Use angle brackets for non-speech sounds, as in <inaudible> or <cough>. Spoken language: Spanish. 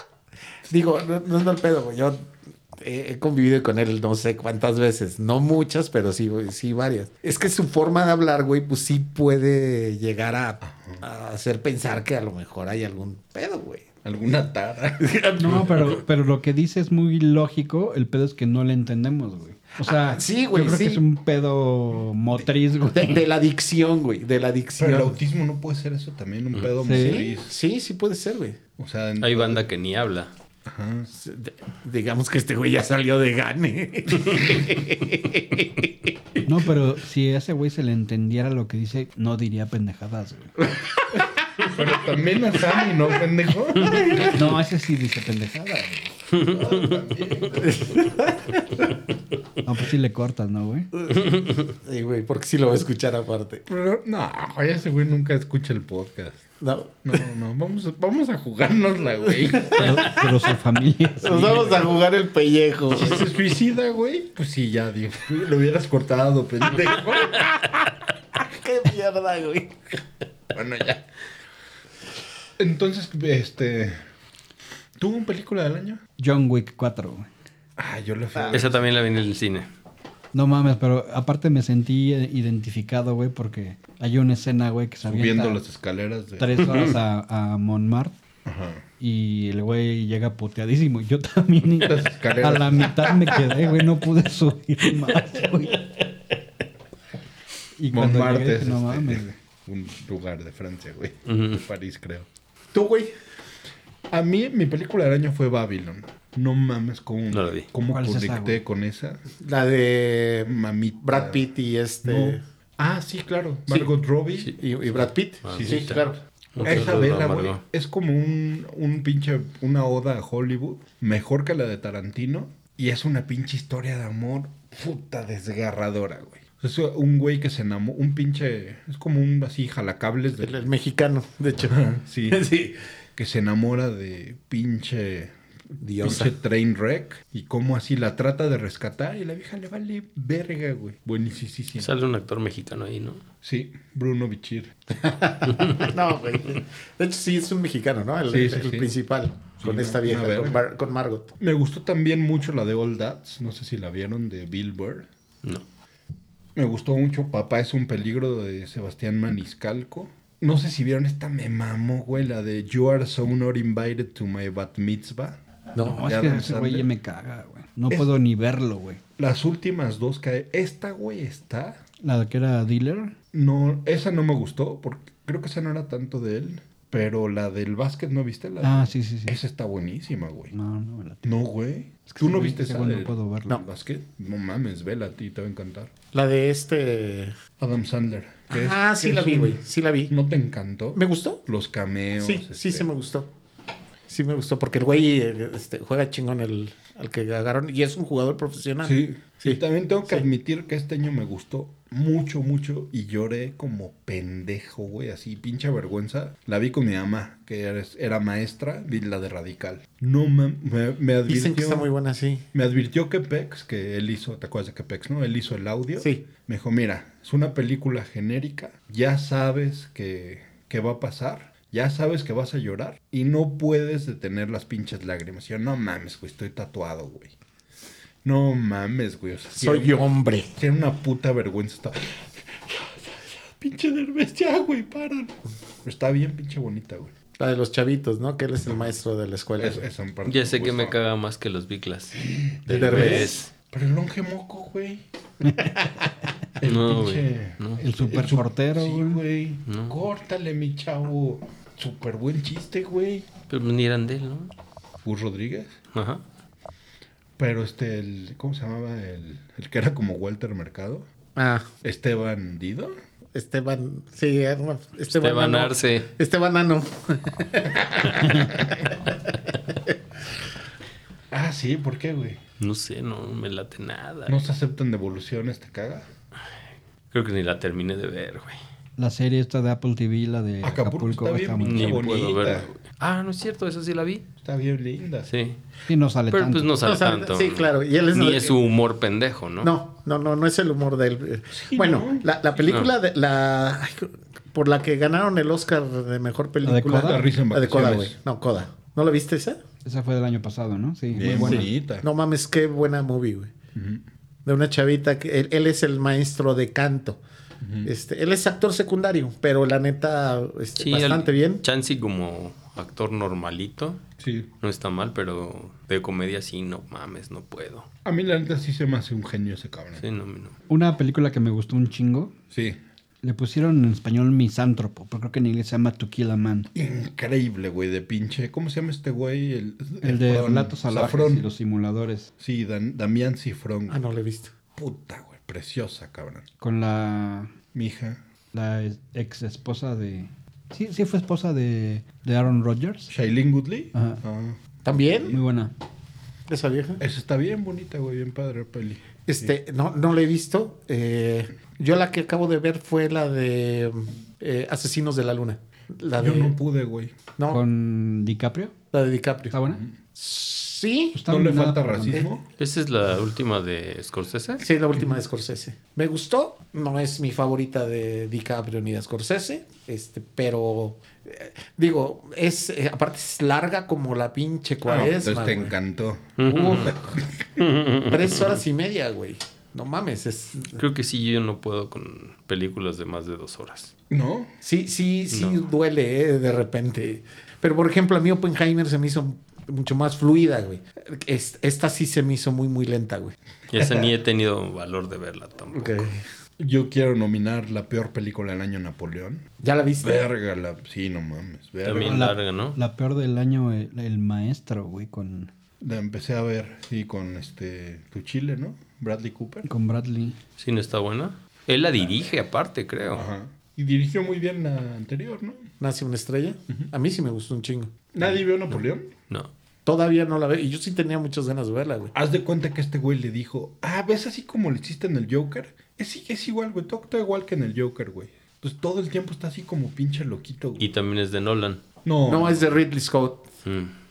Digo, no, no es mal pedo, güey. Yo he he convivido con él no sé cuántas veces. No muchas, pero sí, güey, sí varias. Es que su forma de hablar, güey, pues sí puede llegar a, a hacer pensar que a lo mejor hay algún pedo, güey. Alguna <laughs> tara. No, pero, pero lo que dice es muy lógico. El pedo es que no le entendemos, güey. O sea, Ah, sí, güey, yo creo que sí. es un pedo motriz, güey. De, de la adicción, güey. De la Pero el adicción. autismo no puede ser eso también, un pedo Sí. motriz. Sí, sí puede ser, güey. O sea, Hay banda que ni habla. Ajá. De- digamos que este güey ya salió de gane. No, pero si a ese güey se le entendiera lo que dice, no diría pendejadas, <laughs> güey. Pero también a Sammy, ¿no, <laughs> pendejo? No, ese sí dice pendejadas, güey. No, pues sí le cortas, ¿no, güey? Sí, güey, porque sí lo va a escuchar aparte. Pero no, oye, ese güey nunca escucha el podcast. No. No, no, vamos, a- vamos a jugárnosla, güey. Pero, pero su familia. sí. Nos vamos a jugar el pellejo. güey. Si se suicida, güey, pues sí, ya, digo, lo hubieras cortado, <laughs> pendejo. Qué mierda, güey. Bueno, ya. Entonces, este. ¿Tuvo película del año? John Wick 4, güey. Ah, yo la fui. a ver. Esa también la vi en el cine. No mames, pero aparte me sentí eh, identificado, güey, porque hay una escena, güey, que se avienta Subiendo las escaleras de. <laughs> tres horas a, a Montmartre Ajá. y el güey llega puteadísimo. Yo también y Las a escaleras. la mitad me quedé, güey, no pude subir más, güey. Y cuando Montmartre llegué, es, dije, no este, mames, güey. un lugar de Francia, güey. Ujú. París, creo. Tú, güey. A mí, mi película del año fue Babylon. No mames, cómo, No la vi. cómo ¿Cuál es esa, conecté güey? con esa. La de Mamita. Brad Pitt y este. No. Ah, sí, claro. Margot Robbie. Sí. Y, y Brad Pitt. Sí, Ah, sí, Mamita. claro. Un Ah, Esa saludo, vela, Margot. güey, es como un, un pinche, una oda a Hollywood, mejor que la de Tarantino, y es una pinche historia de amor, puta desgarradora, güey. Es un güey que se enamora, un pinche, es como un así jalacables El, el de... mexicano, de hecho. <laughs> Sí, sí. que se enamora de pinche... Diosa. Pinche train wreck. Y cómo así la trata de rescatar. Y la vieja le vale verga, güey. Buenísimo. Sale un actor mexicano ahí, ¿no? Sí, Bruno Bichir. No, güey. De hecho, sí, es un mexicano, ¿no? El, Sí, sí, el sí. principal. Sí, Con una- esta vieja, una verga. con, Mar- con Margot. Me gustó también mucho la de All Dads. No sé si la vieron, de Billboard. No. Me gustó mucho Papá es un peligro de Sebastián Maniscalco. No sé si vieron esta, me mamó, güey, la de You are so not invited to my bat mitzvah. No, es Ya que Adam ese güey Sandler. ya me caga, güey. No Es- puedo ni verlo, güey. Las últimas dos que... Esta, güey, está... La que era dealer. No, esa no me gustó, porque creo que esa no era tanto de él. Pero la del básquet, ¿no viste? La de- Ah, sí, sí, sí. Esa está buenísima, güey. No, no me la No, güey. Es que ¿Tú ese no güey- viste ese esa güey no del- puedo verla. del básquet? No mames, vela a ti, te va a encantar. La de este. Adam Sandler. que es- Ah, sí que la es vi, un- güey. Sí la vi. ¿No te encantó? ¿Me gustó? Los cameos. este. Sí, sí, se me gustó. Sí me gustó, porque el güey eh, este, juega chingón el, al que agarraron y es un jugador profesional. Sí, Sí. Y también tengo que Sí. admitir que este año me gustó mucho, mucho y lloré como pendejo, güey, así, pincha vergüenza. La vi con mi mamá, que era, era maestra, vi la de Radical. No, mam- me, me advirtió. Dicen que está muy buena, sí. Me advirtió que Pex, que él hizo, ¿te acuerdas de que Pex, no? Él hizo el audio. Sí. Me dijo, mira, es una película genérica, ya sabes que, que va a pasar, ya sabes que vas a llorar y no puedes detener las pinches lágrimas. Y yo, no mames, güey, estoy tatuado, güey. No mames, güey. o sea, sí Soy era- hombre. sí era una puta vergüenza. Estaba... pinche Derbez, ya, güey, paran. Pero está bien pinche bonita, güey. La de los chavitos, ¿no? Que él es el maestro de la escuela. Es- esa en parte Ya sé que me gustó. caga más que los Pues, biclas. ¿De Del Derbez? Pero el longe moco, güey. <laughs> No, pinche- güey. No. El super portero, Sí, güey. güey. No. Córtale, mi chavo. Súper buen chiste, güey. Pero pues, ni eran de él, ¿no? Gus Rodríguez. Ajá. Pero este, el, ¿cómo se llamaba? El, el que era como Walter Mercado. Ah, Esteban Dido. Esteban. Sí, eh, Esteban, Esteban Nano. Arce. Esteban Nano. Ah, sí, ¿por qué, güey? No sé, no me late nada. No se aceptan devoluciones, te caga. Creo que ni la terminé de ver, güey. La serie esta de Apple TV, la de Acapulco Acapulco, está bien está muy pinche Ni Qué puedo bonita. verla, güey. Ah, no es cierto, esa sí la vi. Está bien linda. Sí. Sí, no sale Pero tanto. pues no sale No sale- tanto. sí, claro, y él es- Ni es su humor pendejo, ¿no? No, no, no, no es el humor de él. Sí, bueno, ¿no? la, la película de la ay, por la que ganaron el Oscar de mejor película. Coda? La risa en La de Coda, vacaciones. güey. No, Coda. ¿No la viste esa? Esa fue del año pasado, ¿no? Sí. Bien muy buena. bonita. No mames, qué buena movie, güey. De una chavita que él, él es el maestro de canto. Este, él es actor secundario, pero la neta, este, Sí, bastante el- bien. Chansey como actor normalito. Sí. No está mal, pero de comedia sí, no mames, no puedo. A mí la neta sí se me hace un genio ese cabrón. Sí, no, no. Una película que me gustó un chingo. Sí. Le pusieron en español misántropo, pero creo que en inglés se llama To Kill a Man. Increíble, güey, de pinche. ¿Cómo se llama este güey? El, El de Fron- relatos salvajes Safrón. y los simuladores. Sí, Dan- Damián Cifrón. Ah, güey. no lo he visto. Puta, güey. Preciosa, cabrón. Con la, Mija. la ex esposa de... Sí, sí fue esposa de, de Aaron Rodgers. Shailene Woodley. Ajá. Ah, ¿También? Muy buena. Esa vieja. esa está bien bonita, güey. Bien padre, peli. Eh, Este, no, no la he visto. Eh, yo la que acabo de ver fue la de eh, Asesinos de la Luna. La de, Yo no pude, Ah, güey. no, Con DiCaprio. la de DiCaprio. ¿Está buena? Sí. Está ¿No le nominada falta para- racismo? ¿Esa es la última de Scorsese? Sí, la última de Scorsese. Me gustó, no es mi favorita de DiCaprio ni de Scorsese, este, pero eh, digo, es eh, aparte es larga como la pinche Ah, cuaresma. entonces te güey. encantó. Uf, tres horas y media, güey. No mames, es Creo que sí, yo no puedo con películas de más de dos horas. <laughs> ¿No? sí, sí, sí No. duele eh, de repente. Pero por ejemplo, a mí Oppenheimer se me hizo mucho más fluida, güey. Es- esta sí se me hizo muy, muy lenta, güey. Y esa ni he tenido valor de verla tampoco. Yo quiero nominar la peor película del año Napoleón. ¿Ya la viste? Verga, la... sí, no mames. Verga. También. La, Larga, ¿no? la peor del año, el, el maestro, güey, con, La empecé a ver, sí, con este, tu chile, ¿no? Bradley Cooper. con Bradley. ¿Sí no está buena? Él la dirige aparte, creo. Ajá. Y dirigió muy bien la anterior, ¿no? Nace una estrella. A mí sí me gustó un chingo. Nadie vio Napoleón. No. Todavía no la veo. Y yo sí tenía muchas ganas de verla, güey. Haz de cuenta que este güey le dijo, ah, ¿ves así como le hiciste en el Joker? Es, i- es igual, güey, todo actúa igual que en el Joker, güey. Entonces todo el tiempo está así como pinche loquito, Y güey. también es de Nolan. No, No, es de Ridley Scott. Mm.